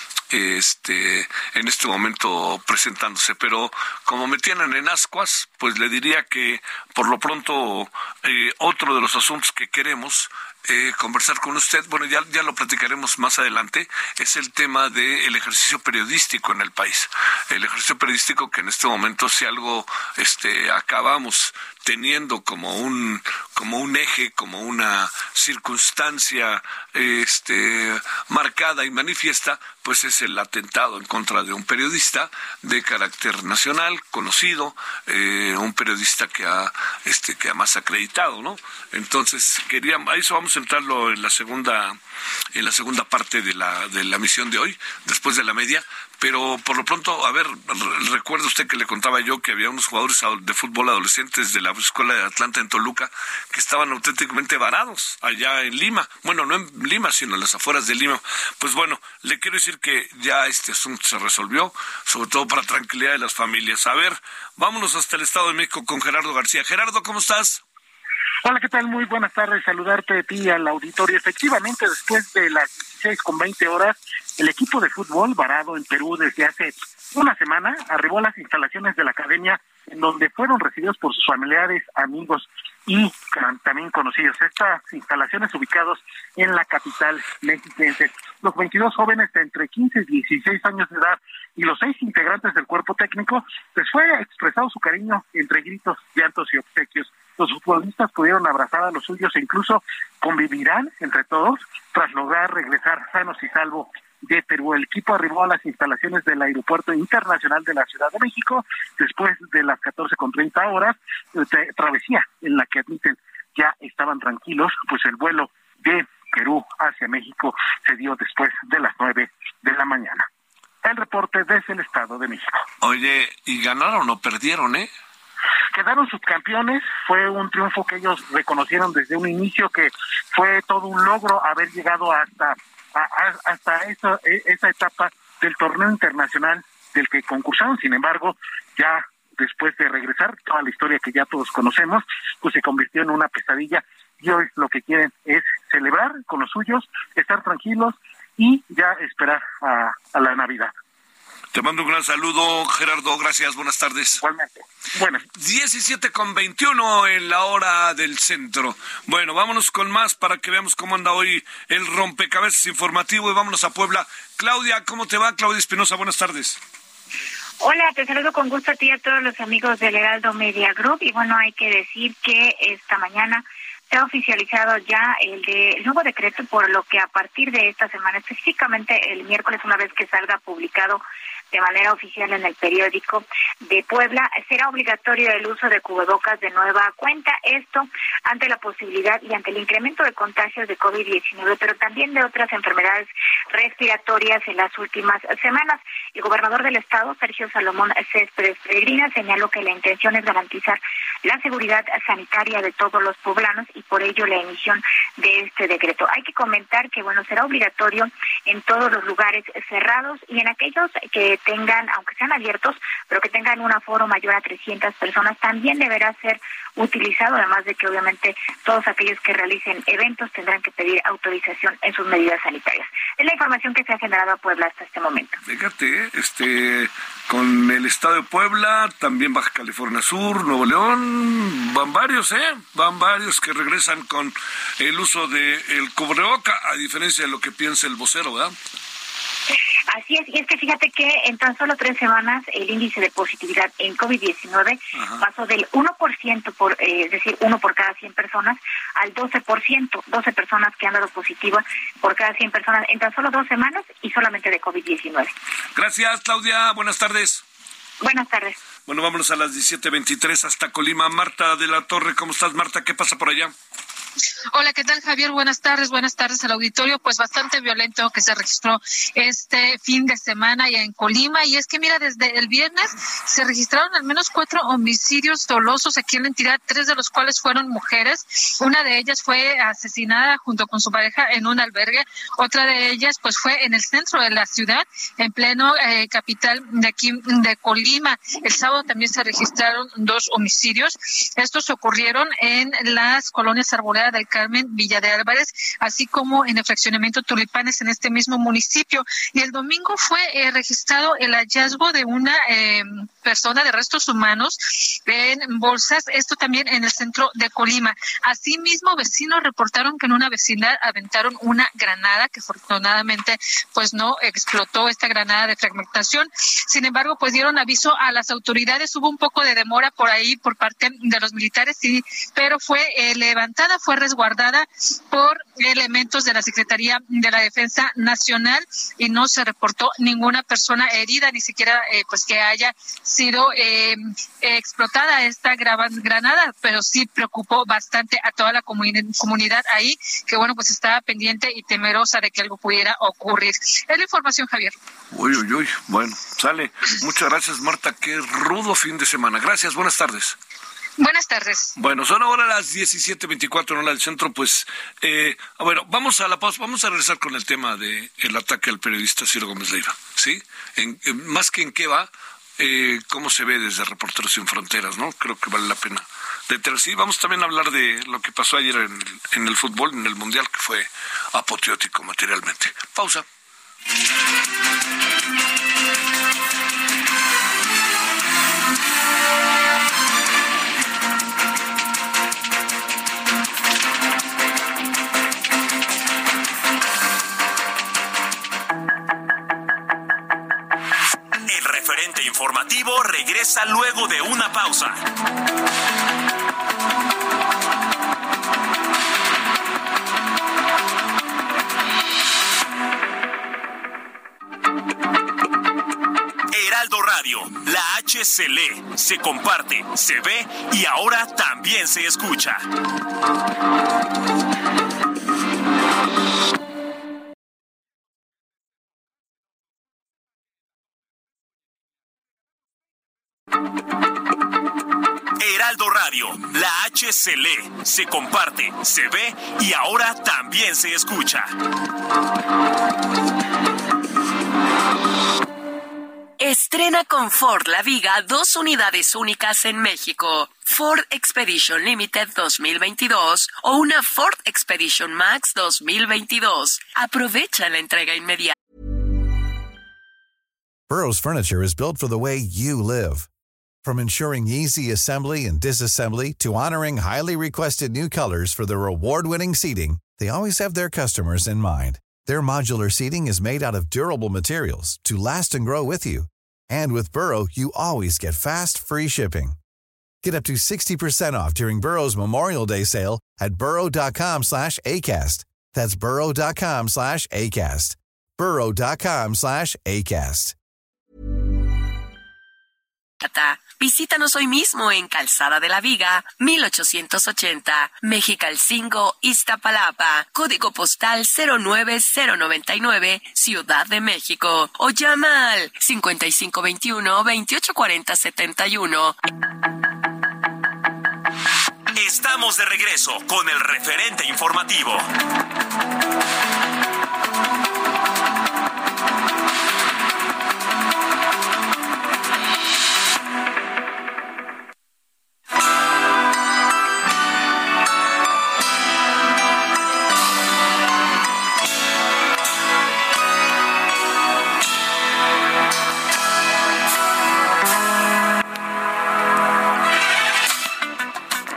este, en este momento presentándose. Pero como me tienen en ascuas, pues le diría que por lo pronto eh, otro de los asuntos que queremos eh, conversar con usted, bueno, ya, ya lo platicaremos más adelante, es el tema del ejercicio periodístico en el país. El ejercicio periodístico que en este momento, si algo este, acabamos teniendo como un como un eje, como una circunstancia este, marcada y manifiesta, pues es el atentado en contra de un periodista de carácter nacional, conocido, eh, un periodista que ha este que ha más acreditado, ¿no? Entonces quería, a eso vamos a entrarlo en la segunda en la segunda parte de la de la misión de hoy, después de la media, pero por lo pronto, a ver, recuerda usted que le contaba yo que había unos jugadores de fútbol adolescentes de la escuela de Atlanta en Toluca que estaban auténticamente varados allá en Lima. Bueno, no en Lima, sino en las afueras de Lima. Pues bueno, le quiero decir que ya este asunto se resolvió, sobre todo para tranquilidad de las familias. A ver, vámonos hasta el Estado de México con Gerardo García. Gerardo, ¿cómo estás? Hola, ¿qué tal? Muy buenas tardes. Saludarte de ti al auditorio. Efectivamente, después de las 16 con 20 horas, el equipo de fútbol varado en Perú desde hace una semana arribó a las instalaciones de la academia en donde fueron recibidos por sus familiares, amigos y también conocidos. Estas instalaciones ubicados en la capital mexiquense. Los 22 jóvenes de entre 15 y 16 años de edad y los seis integrantes del cuerpo técnico, les fue expresado su cariño entre gritos, llantos y obsequios. Los futbolistas pudieron abrazar a los suyos e incluso convivirán entre todos tras lograr regresar sanos y salvos de Perú. El equipo arribó a las instalaciones del Aeropuerto Internacional de la Ciudad de México después de las 14 con 30 horas de travesía en la que admiten ya estaban tranquilos, pues el vuelo de Perú hacia México se dio después de las 9 de la mañana. El reporte desde el Estado de México. Oye, ¿y ganaron o perdieron, eh? quedaron subcampeones, fue un triunfo que ellos reconocieron desde un inicio que fue todo un logro haber llegado hasta hasta esa, e, esa etapa del torneo internacional del que concursaron, sin embargo, ya después de regresar, toda la historia que ya todos conocemos, pues se convirtió en una pesadilla y hoy lo que quieren es celebrar con los suyos, estar tranquilos y ya esperar a la Navidad. Te mando un gran saludo, Gerardo. Gracias. Buenas tardes. Igualmente. Bueno. 17 con 21 en la hora del centro. Bueno, vámonos con más para que veamos cómo anda hoy el rompecabezas informativo y vámonos a Puebla. Claudia, ¿cómo te va? Claudia Espinosa, buenas tardes. Hola, te saludo con gusto a ti y a todos los amigos del Heraldo Media Group. Y bueno, hay que decir que esta mañana se ha oficializado ya el, de, el nuevo decreto, por lo que a partir de esta semana, específicamente el miércoles, una vez que salga publicado de manera oficial en el periódico de Puebla, será obligatorio el uso de cubrebocas de nueva cuenta. Esto ante la posibilidad y ante el incremento de contagios de COVID-19, pero también de otras enfermedades respiratorias en las últimas semanas. El gobernador del estado, Sergio Salomón Céspedes Peregrina, señaló que la intención es garantizar la seguridad sanitaria de todos los poblanos y por ello la emisión de este decreto. Hay que comentar que, bueno, será obligatorio en todos los lugares cerrados y en aquellos que tengan, aunque sean abiertos, pero que tengan un aforo mayor a 300 personas, también deberá ser utilizado, además de que obviamente todos aquellos que realicen eventos tendrán que pedir autorización en sus medidas sanitarias. Es la información que se ha generado a Puebla hasta este momento. Fíjate, este, con el estado de Puebla, también Baja California Sur, Nuevo León, van varios, ¿eh? Van varios que regresan con el uso del el cubreboca, a diferencia de lo que piensa el vocero, ¿verdad? Así es, y es que fíjate que en tan solo tres semanas el índice de positividad en COVID-19 pasó del 1%, por, eh, es decir, uno por cada 100 personas, al 12%, 12 personas que han dado positiva por cada 100 personas en tan solo dos semanas y solamente de COVID-19. Gracias, Claudia. Buenas tardes. Buenas tardes. Bueno, vámonos a las 17.23 hasta Colima. Marta de la Torre, ¿cómo estás, Marta? ¿Qué pasa por allá? Hola, ¿qué tal, Javier? Buenas tardes, buenas tardes al auditorio. Pues bastante violento que se registró este fin de semana y en Colima. Y es que, mira, desde el viernes se registraron al menos cuatro homicidios dolosos aquí en la entidad, tres de los cuales fueron mujeres. Una de ellas fue asesinada junto con su pareja en un albergue. Otra de ellas, pues, fue en el centro de la ciudad, en pleno eh, capital de aquí de Colima. El sábado también se registraron dos homicidios. Estos ocurrieron en las colonias del Carmen, Villa de Álvarez, así como en el fraccionamiento Tulipanes en este mismo municipio. Y el domingo fue eh, registrado el hallazgo de una eh, persona de restos humanos en bolsas, esto también en el centro de Colima. Asimismo, vecinos reportaron que en una vecindad aventaron una granada que afortunadamente pues no explotó esta granada de fragmentación. Sin embargo, pues dieron aviso a las autoridades, hubo un poco de demora por ahí por parte de los militares, sí, pero fue eh, levantada, fue resguardada por elementos de la Secretaría de la Defensa Nacional y no se reportó ninguna persona herida, ni siquiera eh, pues que haya sido eh, explotada esta granada, pero sí preocupó bastante a toda la comunidad ahí, que bueno, pues estaba pendiente y temerosa de que algo pudiera ocurrir. Es la información, Javier. Uy, uy, uy. Bueno, sale. Muchas gracias, Marta. Qué rudo fin de semana. Gracias, buenas tardes. Buenas tardes. Bueno, son ahora las 17.24 hora del centro, pues, eh, bueno, vamos a la pausa, vamos a regresar con el tema del el ataque al periodista Ciro Gómez Leiva, ¿sí? En, más que en qué va, eh, cómo se ve desde Reporteros Sin Fronteras, ¿no? Creo que vale la pena detenerse. Sí, vamos también a hablar de lo que pasó ayer en, en el fútbol, en el Mundial, que fue apoteótico materialmente. Pausa. Informativo regresa luego de una pausa. Heraldo Radio, la H se lee, se comparte, se ve y ahora también se escucha. Se lee, se comparte, se ve y ahora también se escucha. Estrena con Ford La Viga dos unidades únicas en México. Ford Expedition Limited 2022 o una Ford Expedition Max 2022. Aprovecha la entrega inmediata. Burroughs Furniture is built for the way you live. From ensuring easy assembly and disassembly to honoring highly requested new colors for their award-winning seating, they always have their customers in mind. Their modular seating is made out of durable materials to last and grow with you. And with Burrow, you always get fast, free shipping. Get up to 60% off during Burrow's Memorial Day sale at burrow.com slash ACAST. That's burrow.com slash ACAST. burrow.com slash ACAST. Visítanos hoy mismo en Calzada de la Viga, 1880, Mexicalcingo, Iztapalapa, código postal 09099, Ciudad de México, o llama al 5521-284071. Estamos de regreso con el referente informativo.